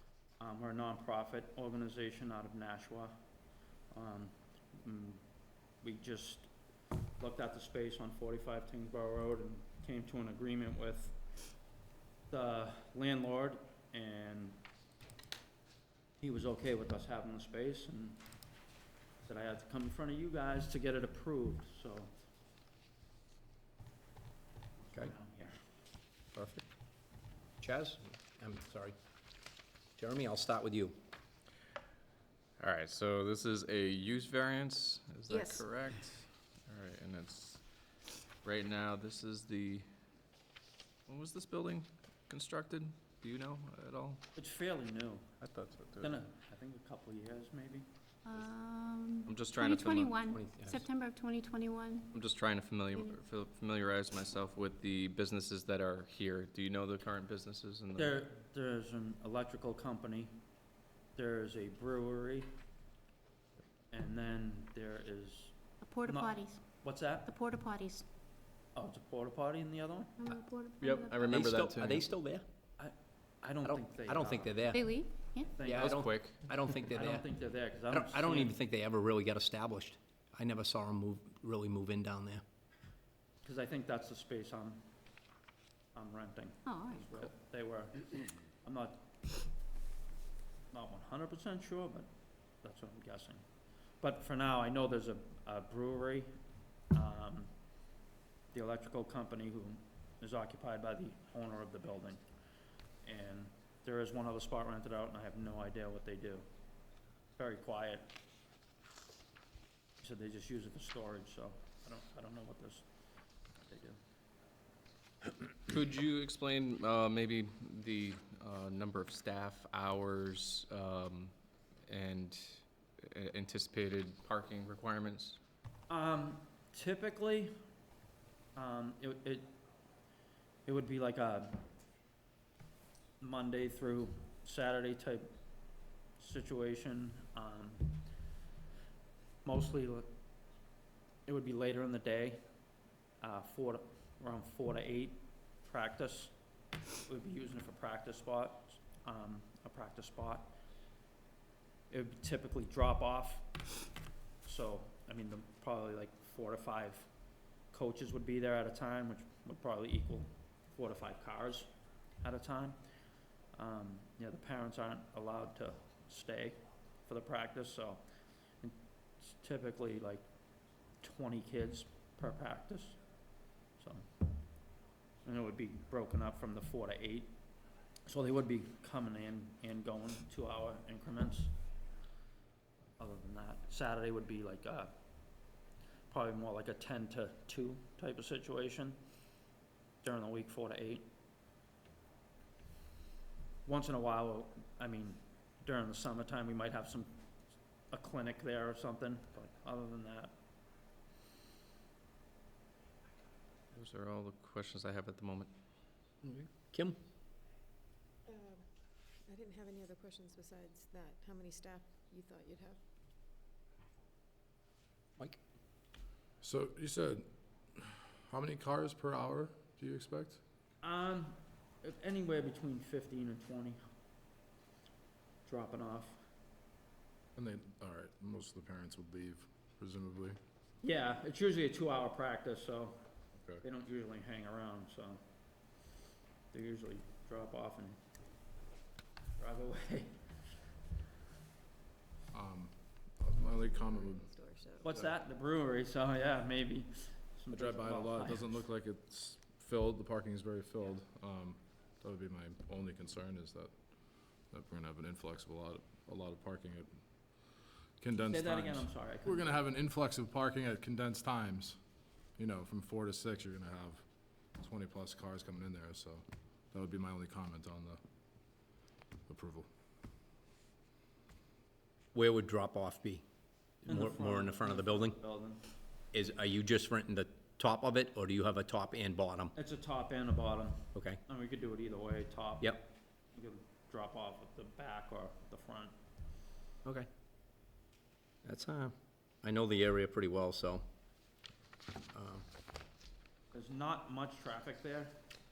Um, We're a nonprofit organization out of Nashua. Um, mm, We just looked at the space on 45 Tingsborough Road and came to an agreement with the landlord, and he was okay with us having the space, and said I had to come in front of you guys to get it approved, so. I'm Okay. here. Perfect. Chaz? I'm sorry. Jeremy, I'll start with you. All right, so this is a use variance, is that Yes. correct? All right, and it's, right now, this is the, when was this building constructed? Do you know at all? It's fairly new, I thought so, been, a- I think a couple of years, maybe. Um, I'm just trying to, fami- 2021, 20 yes. September of 2021. I'm just trying to familiar, fa- familiarize myself with the businesses that are here. Do you know the current businesses and the? There, there's an electrical company, there's a brewery, and then there is, The porta No. potties, what's the that? porta potties. Oh, it's a porta potty in the other one? Remember the porta- Uh, Yep, I remember remember They that still- too. Are they still there? I don't I think they don't, I don't think are. they're the- there. They leave? Yeah. Think- Yeah, That I was don't- quick. I don't think they're I there. don't think they're there, because I I don't don't, I don't see even them. think they ever really got established. I never saw them move, really move in down there. Because I think that's the space I'm, I'm renting, Oh, all right. is where they were. I'm not, not one hundred percent sure, but that's what I'm guessing. But for now, I know there's a a brewery, um, the electrical company who is occupied by the owner of the building. And there is one other spot rented out, and I have no idea what they do. Very quiet. He said they just use it for storage, so I don't, I don't know what this, what they do. Could you explain uh, maybe the uh, number of staff, hours, um, and a- anticipated parking requirements? Um, typically, um, it, it, it would be like a Monday through Saturday type situation, um, mostly, l- it would be later in the day, uh, four to, around four to eight, practice. We'd be using it for practice spots, um, a practice spot. It would typically drop off so, I mean, the, probably like four to five coaches would be there at a time, which would probably equal four to five cars at a time. Um, you know, the parents aren't allowed to stay for the practice, so it's typically like twenty kids per practice, so. And it would be broken up from the four to eight, so they would be coming in and going two-hour increments other than that. Saturday would be like a, probably more like a ten to two type of situation. During the week, four to eight. Once in a while, I mean, during the summertime, we might have some, a clinic there or something, but other than that, Those are all the questions I have at the moment. Mm-hmm. Kim? Um, I didn't have any other questions besides that. How many staff you thought you'd have? Mike? So you said, how many cars per hour do you expect? um, if anywhere between fifteen and twenty. Dropping off. And they, all right, most of the parents would leave presumably. Yeah, it's usually a two-hour practice, so Okay. they don't usually hang around, so they usually drop off and drive away. Um, my only comment would, Next door, so. What's that? The brewery, so yeah, maybe. I drive by it a lot, it doesn't look like it's filled, the parking is very filled. Um, that would be my only concern is that, that we're gonna have an influx of a lot, a lot of parking at condensed Say times. that again, I'm sorry. I couldn't- We're gonna have an influx of parking at condensed times, you know, from four to six, you're gonna have twenty-plus cars coming in there, so that would be my only comment on the approval. Where would drop-off be? the More, more in the front of the building? Building. Is, are you just renting the top of it, or do you have a top and bottom? It's a top and a bottom, Okay, and we could do it either way, top. yep, You could drop off at the back or the front. okay. That's, uh, I know the area pretty well, so, uh, There's not much traffic there.